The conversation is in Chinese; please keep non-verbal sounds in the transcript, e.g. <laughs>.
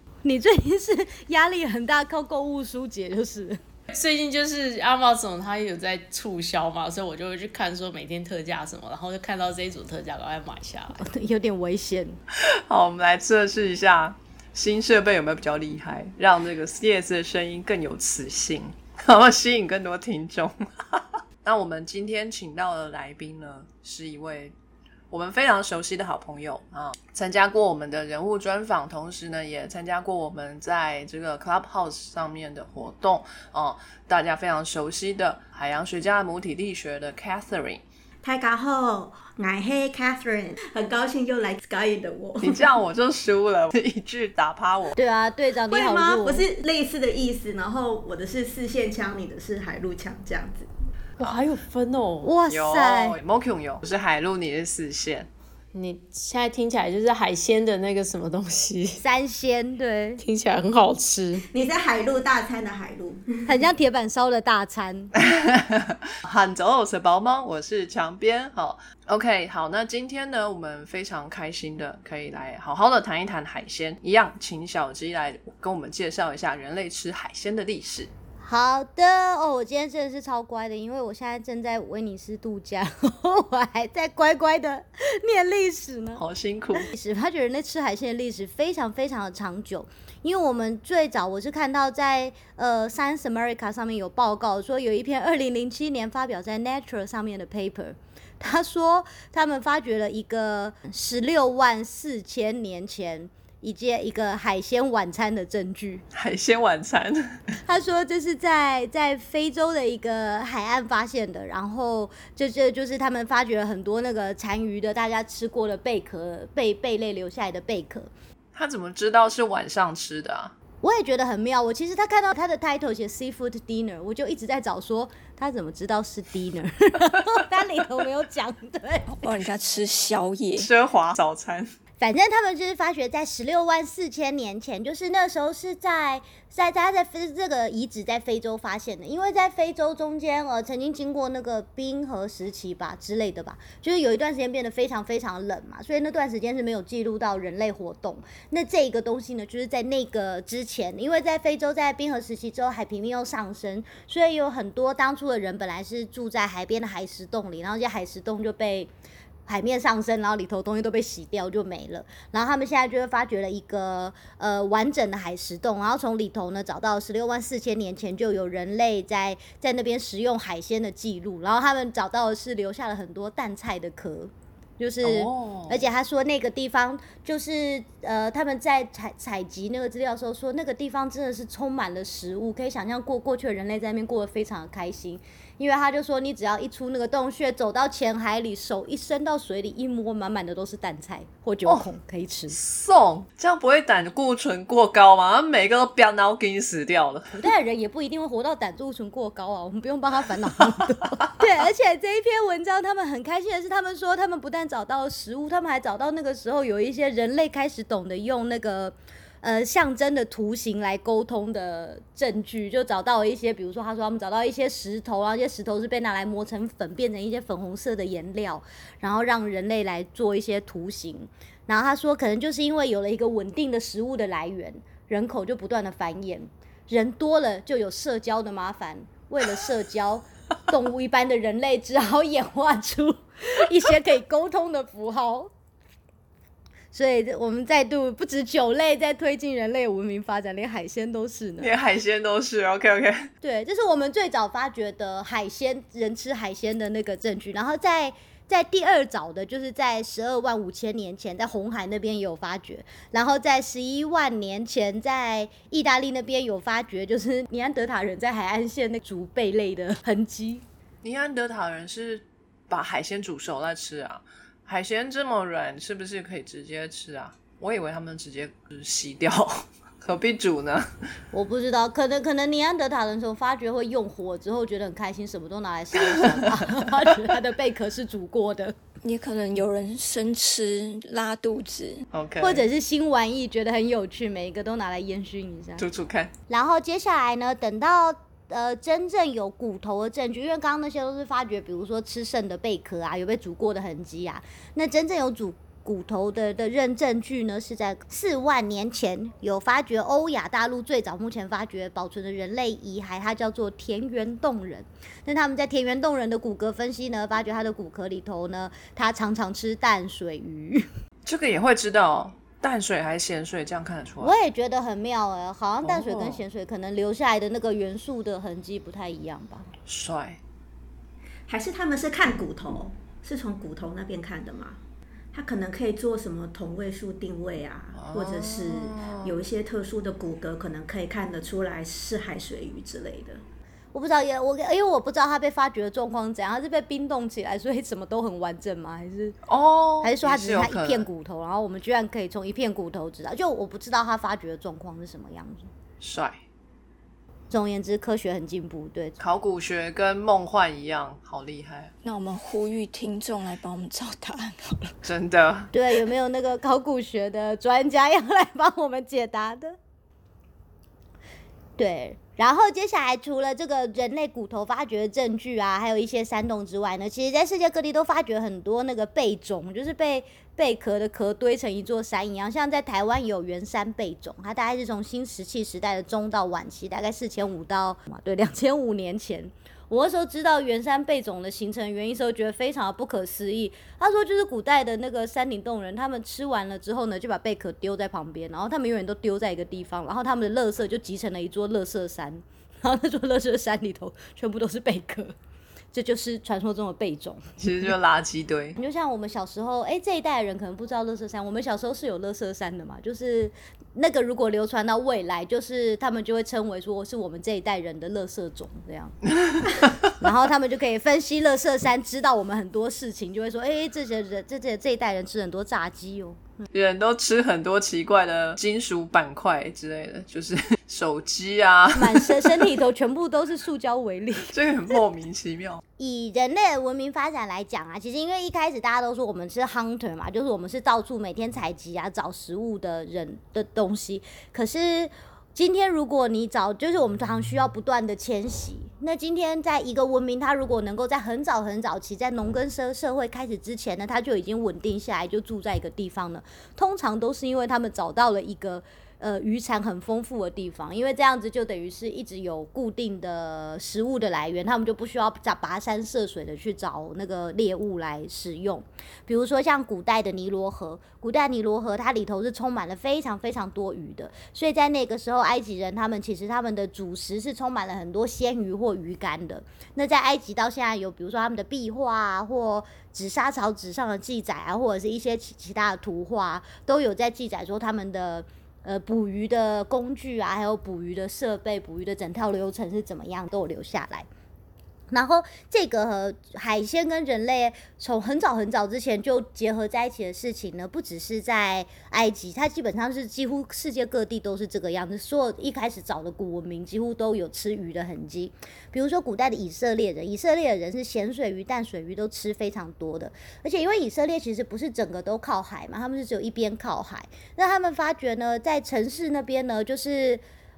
你最近是压力很大，靠购物疏解就是。最近就是阿茂总他有在促销嘛，所以我就会去看说每天特价什么，然后就看到这一组特价，赶快买下来。<laughs> 有点危险。好，我们来测试一下新设备有没有比较厉害，让这个 CS 的声音更有磁性，然后吸引更多听众。<laughs> 那我们今天请到的来宾呢，是一位。我们非常熟悉的好朋友啊，参加过我们的人物专访，同时呢，也参加过我们在这个 Clubhouse 上面的活动哦。大家非常熟悉的海洋学家、母体力学的 Catherine。大家好，我是 Catherine，很高兴又来 Sky 的我。你这样我就输了，一句打趴我。对啊，队长你好吗？不是类似的意思，然后我的是四线枪，你的是海陆枪，这样子。哇，还有分哦！哇塞，Mokyung 有，不是海陆，你是四线。你现在听起来就是海鲜的那个什么东西？三鲜，对，听起来很好吃。你是海陆大餐的海陆，很像铁板烧的大餐。<laughs> 喊走是宝猫，我是墙边。好，OK，好，那今天呢，我们非常开心的可以来好好的谈一谈海鲜。一样，请小鸡来跟我们介绍一下人类吃海鲜的历史。好的哦，我今天真的是超乖的，因为我现在正在威尼斯度假，<laughs> 我还在乖乖的念历史呢。好辛苦。历史，发觉人类吃海鲜的历史非常非常的长久，因为我们最早我是看到在呃 Science America 上面有报告说，有一篇二零零七年发表在 Nature 上面的 paper，他说他们发掘了一个十六万四千年前。以及一个海鲜晚餐的证据。海鲜晚餐，<laughs> 他说这是在在非洲的一个海岸发现的，然后这这就是他们发掘了很多那个残余的大家吃过的贝壳贝贝类留下来的贝壳。他怎么知道是晚上吃的啊？我也觉得很妙。我其实他看到他的 title 写 seafood dinner，我就一直在找说他怎么知道是 dinner，<laughs> 但里头没有讲对，帮人家吃宵夜奢华早餐。反正他们就是发觉在十六万四千年前，就是那时候是在在在在非这个遗址在非洲发现的，因为在非洲中间呃曾经经过那个冰河时期吧之类的吧，就是有一段时间变得非常非常冷嘛，所以那段时间是没有记录到人类活动。那这个东西呢，就是在那个之前，因为在非洲在冰河时期之后海平面又上升，所以有很多当初的人本来是住在海边的海石洞里，然后这些海石洞就被。海面上升，然后里头东西都被洗掉就没了。然后他们现在就会发掘了一个呃完整的海石洞，然后从里头呢找到十六万四千年前就有人类在在那边食用海鲜的记录。然后他们找到的是留下了很多淡菜的壳，就是、哦而且他说那个地方就是呃，他们在采采集那个资料的时候说，那个地方真的是充满了食物，可以想象过过去的人类在那边过得非常的开心。因为他就说，你只要一出那个洞穴，走到浅海里，手一伸到水里，一摸，满满的都是蛋菜或酒孔、可以吃。送，这样不会胆固醇过高吗？每个都飙脑给你死掉了。古代人也不一定会活到胆固醇过高啊，<laughs> 我们不用帮他烦恼那么多。<laughs> 对，而且这一篇文章他们很开心的是，他们说他们不但找到了食物，他们还找到那个时候有一些人类开始懂得用那个。呃，象征的图形来沟通的证据，就找到了一些，比如说他说他们找到一些石头，然后这些石头是被拿来磨成粉，变成一些粉红色的颜料，然后让人类来做一些图形。然后他说，可能就是因为有了一个稳定的食物的来源，人口就不断的繁衍，人多了就有社交的麻烦。为了社交，动物一般的人类只好演化出 <laughs> 一些可以沟通的符号。所以，我们再度不止酒类在推进人类文明发展，连海鲜都是呢。连海鲜都是 OK OK。对，这是我们最早发掘的海鲜，人吃海鲜的那个证据。然后在在第二早的，就是在十二万五千年前，在红海那边也有发掘。然后在十一万年前，在意大利那边有发掘，就是尼安德塔人在海岸线那煮贝类的痕迹。尼安德塔人是把海鲜煮熟来吃啊？海鲜这么软，是不是可以直接吃啊？我以为他们直接就是洗掉，何必煮呢？<laughs> 我不知道，可能可能尼安德塔人从发觉会用火之后，觉得很开心，什么都拿来烧一烧吧。<laughs> 他觉得他的贝壳是煮过的，也可能有人生吃拉肚子，OK，或者是新玩意，觉得很有趣，每一个都拿来烟熏一下。煮煮看。然后接下来呢，等到呃真正有骨头的证据，因为刚刚那些都是发掘，比如说吃剩的贝壳啊，有被煮过的痕迹啊。那真正有煮骨头的的认证据呢，是在四万年前有发掘欧亚大陆最早目前发掘保存的人类遗骸，它叫做田园洞人。那他们在田园洞人的骨骼分析呢，发觉它的骨壳里头呢，它常常吃淡水鱼。这个也会知道淡水还是咸水，这样看得出来。我也觉得很妙哎、好像淡水跟哦咸水可能留下来的那个元素的痕迹不太一样吧。帅，还是他们是看骨头，是从骨头那边看的吗？它可能可以做什么同位素定位啊，或者是有一些特殊的骨骼，可能可以看得出来是海水鱼之类的。我不知道，也我因为我不知道他被发掘的状况是怎样，他是被冰冻起来，所以什么都很完整吗？还是哦，还是说他只是他一片骨头，然后我们居然可以从一片骨头知道？就我不知道他发掘的状况是什么样子。帅。总而言之，科学很进步，对，考古学跟梦幻一样，好厉害，那我们呼吁听众来帮我们找答案好了。真的。对，有没有那个考古学的专家要来帮我们解答的？对，然后接下来除了这个人类骨头发掘的证据啊，还有一些山洞之外呢，其实在世界各地都发掘很多那个贝种，就是被贝壳的壳堆成一座山一样。像在台湾有原山贝种，它大概是从新石器时代的中到晚期，大概四千五到对两千五年前。我那时候知道圆山贝种的形成原因时候，觉得非常的不可思议。他说，就是古代的那个山顶洞人，他们吃完了之后呢，就把贝壳丢在旁边，然后他们永远都丢在一个地方，然后他们的垃圾就集成了一座垃圾山，<laughs> 然后那座垃圾山里头全部都是贝壳，这就是传说中的贝种。其实就是垃圾堆。你 <laughs> 就像我们小时候，哎、这一代人可能不知道乐色山，我们小时候是有乐色山的嘛，就是那个如果流传到未来，就是他们就会称为说是我们这一代人的乐色种这样，<laughs> 然后他们就可以分析乐色山，知道我们很多事情，就会说，哎、这些人这这这一代人吃很多炸鸡哦，人都吃很多奇怪的金属板块之类的，就是手机啊，满身身体头全部都是塑胶为例。<laughs> 这个很莫名其妙。以人类的文明发展来讲啊，其实因为一开始大家都说我们是 hunter 嘛，就是我们是到处每天采集啊找食物的人的东西。可是今天如果你找，就是我们常常需要不断的迁徙。那今天在一个文明，它如果能够在很早很早期，在农耕社社会开始之前呢，它就已经稳定下来，就住在一个地方了，通常都是因为他们找到了一个呃渔产很丰富的地方，因为这样子就等于是一直有固定的食物的来源，他们就不需要找跋山涉水的去找那个猎物来食用。比如说像古代的尼罗河，古代尼罗河它里头是充满了非常非常多鱼的，所以在那个时候，埃及人他们其实他们的主食是充满了很多鲜鱼或鱼干的。那在埃及到现在有，比如说他们的壁画啊，或纸沙草纸上的记载啊，或者是一些其其他的图画，都有在记载说他们的。呃，捕鱼的工具啊，还有捕鱼的设备、捕鱼的整套流程是怎么样，都有留下来。然后这个和海鲜跟人类从很早很早之前就结合在一起的事情呢，不只是在埃及，它基本上是几乎世界各地都是这个样子。所有一开始早的古文明几乎都有吃鱼的痕迹。比如说古代的以色列人，以色列人是咸水鱼、淡水鱼都吃非常多的。而且因为以色列其实不是整个都靠海嘛，他们是只有一边靠海。那他们发觉呢，在城市那边呢，就是。